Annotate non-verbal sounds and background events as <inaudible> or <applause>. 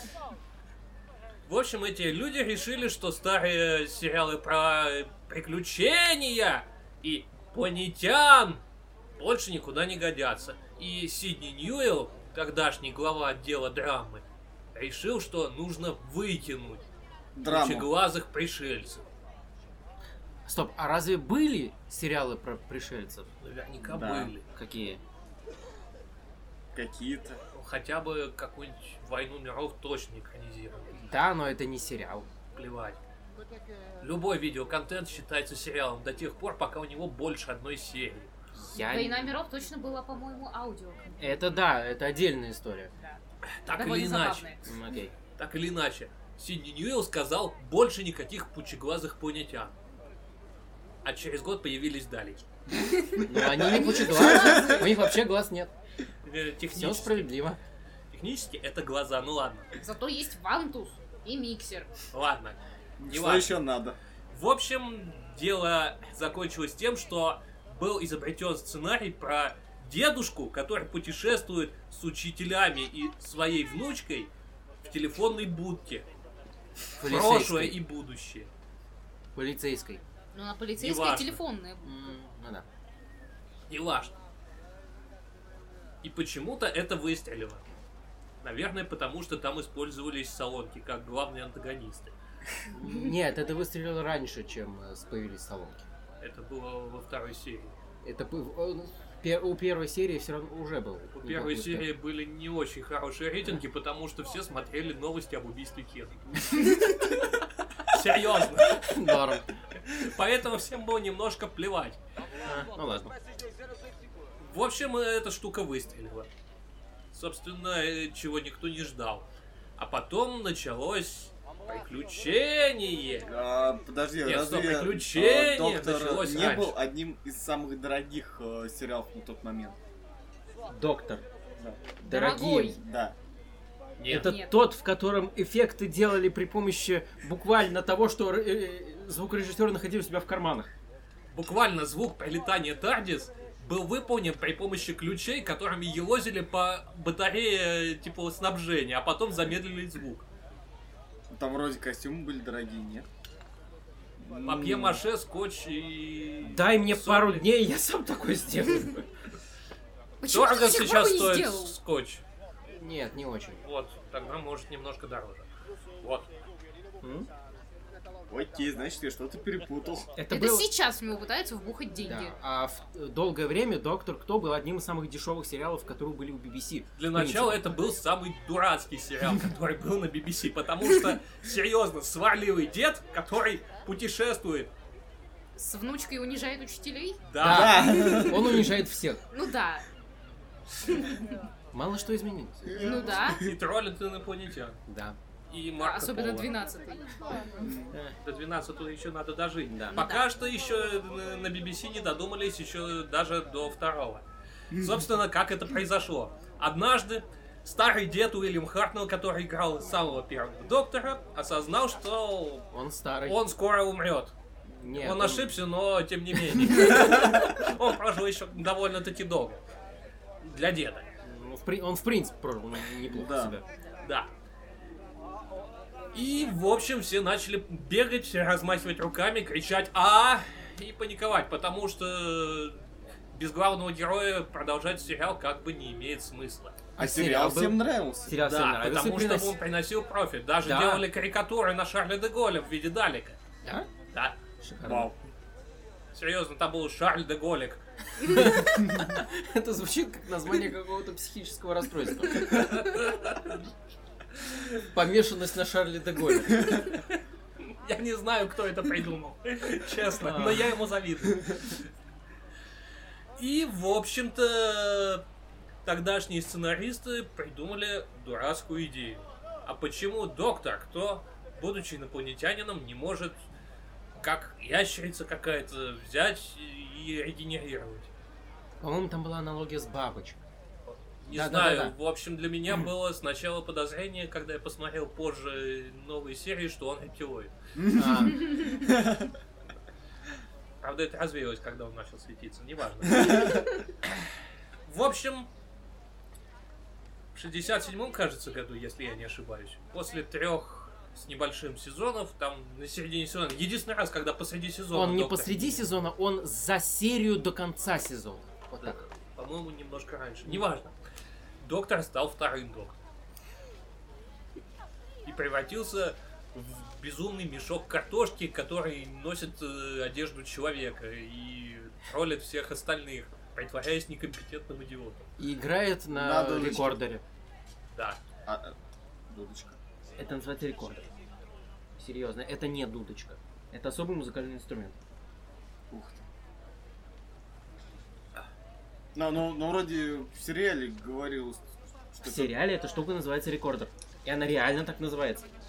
В общем, эти люди решили, что старые сериалы про приключения и понятян больше никуда не годятся. И Сидни Ньюэлл, тогдашний глава отдела драмы, решил, что нужно выкинуть Драма. пучеглазых пришельцев. Стоп, а разве были сериалы про пришельцев? Наверняка Да. были. Какие? Какие-то. Ну, Хотя бы какую-нибудь «Войну миров» точно экранизировали. Да, но это не сериал. Плевать. Любой видеоконтент считается сериалом до тех пор, пока у него больше одной серии. Я... Война миров точно была, по-моему, аудио. Это да, это отдельная история. Так или Довольно иначе. забавное. М, Окей. Так или иначе. Сидни Ньюэлл сказал больше никаких пучеглазых понятян. А через год появились дали. Ну, они не пучеглазые, у них вообще глаз нет. Э, Все Технически. справедливо. Технически это глаза, ну ладно. Зато есть вантус и миксер. Ладно. Что важно. еще надо? В общем, дело закончилось тем, что был изобретен сценарий про дедушку, который путешествует с учителями и своей внучкой в телефонной будке. Прошлое Полицейской. и будущее. Полицейской. Ну, на полицейской Неважно. телефонная. М, Ну да. Неважно. И почему-то это выстрелило. Наверное, потому что там использовались салонки как главные антагонисты. Нет, это выстрелило раньше, чем э, с- появились салонки. Это было во второй серии. Это п- э, пе- у первой серии все равно уже был. У никакой первой успех. <laughs> серии были не очень хорошие рейтинги, потому что все смотрели новости об убийстве Кена. Серьезно. Норм. Поэтому всем было немножко плевать. А, Ну ладно. В общем, э, эта штука выстрелила. Собственно, э, чего никто не ждал. А потом началось приключение. А, подожди, Нет, разве стоп, «Приключения» а, доктор началось не раньше. был одним из самых дорогих э, сериалов на тот момент? Доктор. Да. Дорогие. Дорогой. Да. Нет. Это Нет. тот, в котором эффекты делали при помощи буквально того, что э, э, звукорежиссеры находили у себя в карманах. Буквально звук прилетания Тардис был выполнен при помощи ключей, которыми елозили по батарее э, типа снабжения, а потом замедлили звук. Там вроде костюмы были дорогие, нет? Папье-маше, скотч и... Дай мне сопли. пару дней, я сам такой сделаю. Почему ты Дорого до сих пор сейчас не стоит сделал? скотч. Нет, не очень. Вот, тогда может немножко дороже. Вот. М? Окей, значит, я что-то перепутал. Это Это было... сейчас в него пытаются вбухать деньги. Да, а в э, долгое время «Доктор Кто» был одним из самых дешевых сериалов, которые были у BBC. Для В начала принципе. это был самый дурацкий сериал, который был на BBC, потому что, серьезно, сварливый дед, который путешествует, С внучкой унижает учителей? да, Он унижает всех. Ну да, Мало что изменилось. ну да. и троллит инопланетян. Да. И Марко Особенно Поло. 12-й. До 12 еще надо дожить. Да. Пока что еще на BBC не додумались еще даже до второго. Собственно, как это произошло. Однажды старый дед Уильям Хартнелл, который играл самого первого доктора, осознал, что Он старый. он скоро умрет. Нет, ну- он ошибся, но тем не менее. <laughs> Он прожил еще довольно-таки долго. Для деда. Ну, в при- Он в принципе прожил неплохо Да. себя. Да. И, в общем, все начали бегать, размахивать руками, кричать а и паниковать, потому что без главного героя продолжать сериал как бы не имеет смысла. А сериал был- всем нравился. Сериал всем да, нравился, потому что приносил- он приносил профит. Даже Да. делали карикатуры на Шарля де Голля в виде Далека. Да? Да, Шикарно. Вау. серьезно, там был Шарль де Голик. <laughs> Это звучит как название какого-то психического <laughs> расстройства. Помешанность на Шарли де Голле. Я не знаю, кто <laughs> это придумал, честно, А. но я ему завидую. И, в общем-то, тогдашние сценаристы придумали дурацкую идею. А почему доктор, кто, будучи инопланетянином, не может, как ящерица какая-то, взять и регенерировать? По-моему, там была аналогия с <laughs> бабочкой. Не Да, да, знаю, да, да. в общем, <clears throat> для меня было сначала подозрение, когда я посмотрел позже новые серии, что он рептилоид. А, Правда, это развеялось, когда он начал <laughs> светиться, неважно. В общем, в 67-м, кажется, году, если я не ошибаюсь, после трех с небольшим сезонов, там на середине сезона, единственный раз, когда посреди сезона... Он не Ну, доктор- посреди сезона, он за серию до конца сезона. Вот так. По-моему, немножко раньше. Неважно. Доктор стал вторым доктором. И превратился в безумный мешок картошки, который носит э, одежду человека и троллит всех остальных, притворяясь некомпетентным идиотом. И играет на Надо лишь- рекордере. Да. А, э, Дудочка. Это называется рекордер. Серьезно, это не дудочка. Это особый музыкальный инструмент. Ух ты. Ну, ну, ну, вроде в сериале говорил, В что... сериале эта штука называется рекордер. И она реально так называется.